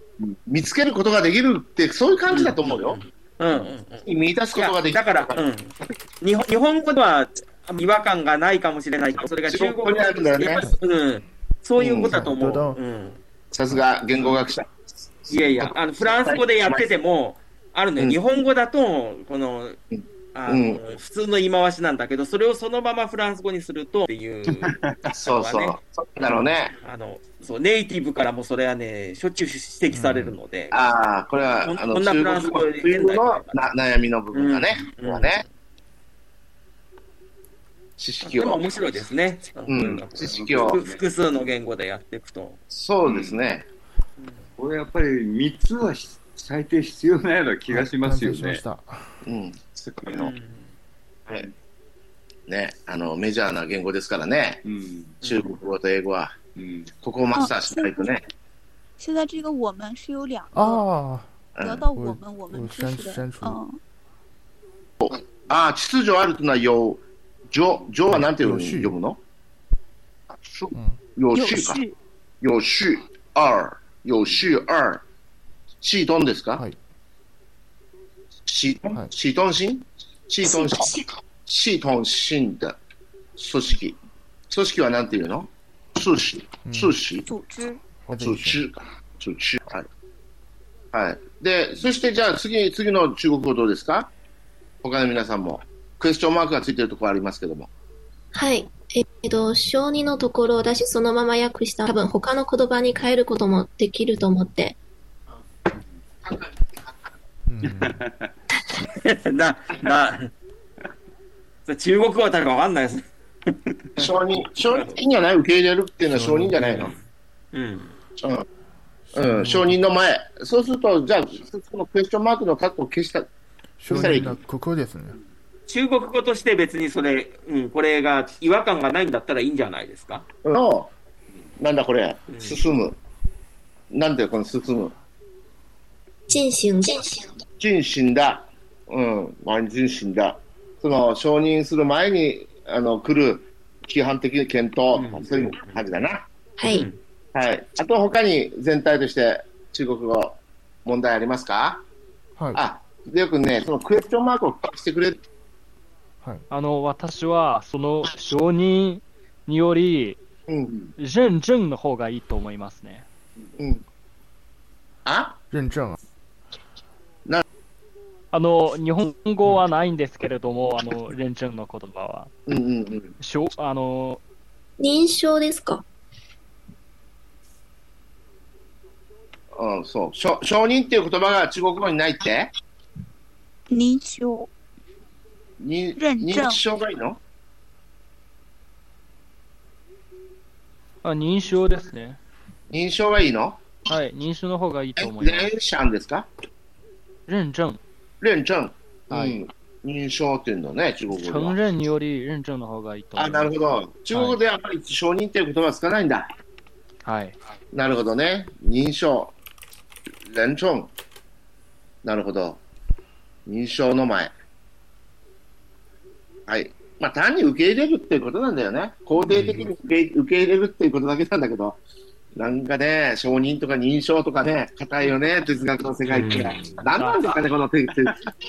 見つけることができるってそういう感じだと思うようんうんうん。見出すいこやとができだるから、うん、日本日本語ではあ違和感がないかもしれないけどそれが中国中語国語にあるんだよねやっぱうん、そういうことだと思得到う。うん、さすが言語学者。いやいや、あのフランス語でやってても、あるのよ、うん日本語だと、この、あの普通の言い回しなんだけど、それをそのままフランス語にするとっていう、そうそう。そうだろうね。あのそうネイティブからもそれはね、しょっちゅう指摘されるので、ああ、これはこんあこのんな中フランス国語語で特有のな悩みの部分がね。こうんれはね。知識でもを。面白いですね、うん知識を複複数の言語でやっていくと。そうですね。これやっぱり3つはし最低必要なような気がしますよ完成しまねし。た。うん。世界うのんね、あのメジャーな言語ですからね。うん。中国語と英語は。うん。ここをマスターしないとね。现在这个我们是有两个，啊，うん得到我们我们支持我删的删，除嗯，ああ、秩序あるというのは、よ、じょ、じょはなんていうふうによし読むのしょよ有しか。序，有序二，有序二，气动ですか？はい系はい系統心，系統心，系統心的組織，組織はなんていうの？組織、ん組織、组织，嗯我得組去織、組織はい。はい。で、そしてじゃあ次次の中国語どうですか？他の皆さんもクエスチョンマークがついてるところありますけども。はい。えっと、小2のところを出し、そのまま訳した多分他の言葉に変えることもできると思って。嗯， な、な、それ中国語は誰かわかんないです。承認、承認いいんじゃない？受け入れるっていうのは承認じゃないの？うん。うん、うん承認の前。そうすると、じゃあ、そのクエスチョンマークのカットを消した。承認のここですね。中国語として別にそれ、うん、これが違和感がないんだったらいいんじゃないですか。の、なんだこれう、ん進む。なんだよ、この進む。進行。人心だ。うん、万人心だ。その、承認する前に、あの、来る、規範的検討、うんそういう感じだな。はい。はい。あと、他に全体として、中国語、問題ありますかはい。あ、よくね、そのクエスチョンマークを消してくれる。あの、私は、その承認により、うん、認证の方がいいと思いますね。うん。あ认证啊，あの、日本語はないんですけれども、あの、認証の言葉は。うんうんうん。しょあの、認証ですかうん、そう。承承認っていう言葉が中国語にないって泥鳅，に認証認知症がいいのあ認証ですね。認証がいいのはい、認証の方がいいと思います。連社ですか認証。連正。はうん。認証っていうのね、中国語承では。認により認証の方がいいと思あ、います。なるほど。中国語ではあまり承認っていう言葉は使わないんだ。はい。なるほどね。認証。連正。なるほど。認証の前。はい。まあ単に受け入れるっていうことなんだよね。肯定的に受け受け入れるっていうことだけなんだけど。なんかね、承認とか認証とかね、硬いよね、哲学の世界って。何なんですかね、この哲学。い